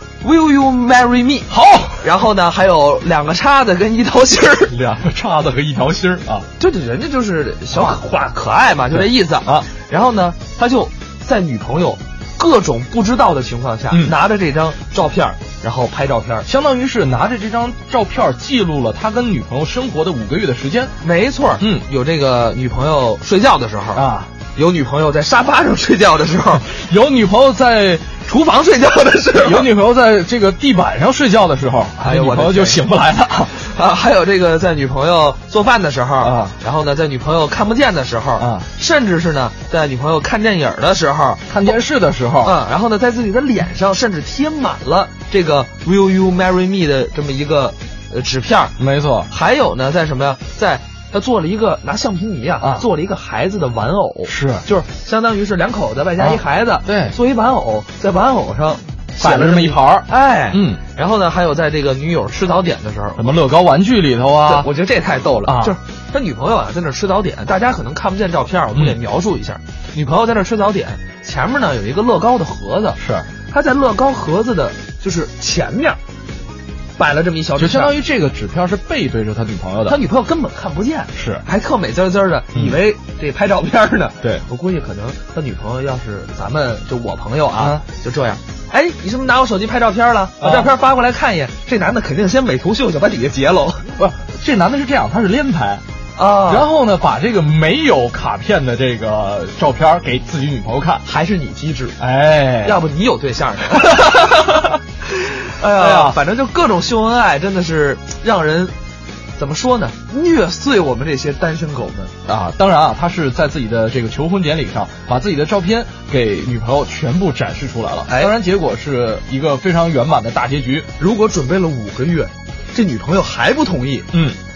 ？Will you marry me？好，然后呢，还有两个叉子跟一条心儿。 两个叉子和一条心儿啊。对对，人家就是小可画可爱嘛，就这意思啊。然后呢，他就在女朋友各种不知道的情况下，嗯拿着这张照片儿，然后拍照片儿。相当于是拿着这张照片记录了他跟女朋友生活的五个月的时间没错儿，嗯有这个女朋友睡觉的时候，啊，有女朋友在沙发上睡觉的时候， 有女朋友在厨房睡觉的时 候，有女朋友在这个地板上睡觉的时候，哎呦女我的朋友就天醒不来了。 啊，还有这个在女朋友做饭的时候啊然后呢，在女朋友看不见的时候啊甚至是呢，在女朋友看电影儿的时候，看电视的时候，嗯，然后呢，在自己的脸上甚至贴满了这个 “Will you marry me” 的这么一个呃纸片儿。没错，还有呢，在什么呀？在他做了一个拿橡皮泥啊，啊做了一个孩子的玩偶，是就是相当于是两口子外加一啊孩子，对做一玩偶，在玩偶上写摆了这么一盘儿哎，嗯，然后呢，还有在这个女友吃早点的时候，什么乐高玩具里头对啊，我觉得这太逗了，啊就是他女朋友啊在那儿吃早点，大家可能看不见照片，我嗯们给描述一下，女朋友在那儿吃早点，前面呢有一个乐高的盒子，是，他在乐高盒子的就是前面摆了这么一小纸就相片，当于这个纸片是背对着他女朋友他的。女朋友根本看不见，是还特美滋滋的，嗯以为这拍照片呢。对我估计可能他女朋友要是咱们就我朋友啊啊，就这样。哎，你是不是拿我手机拍照片了？把啊照片发过来看一眼，这男的肯定先美图秀秀把底下截 喽。不是，这男的是这样，他是连拍，啊然然后后呢，把这个没有卡片的这个照片给自己女朋友看。还是你机智，哎，要不你有对象呢？ 哎哎呀呀，反正就各种秀恩爱，真的是让人怎么说呢？虐碎我们这些单身狗们。啊，当然啊，他是在自己的这个求婚典礼上，把自己的照片给女朋友全部展示出来了。哎当然结果是一个非常圆满的大结局。如果准备了五个月，这女朋友还不同意，嗯，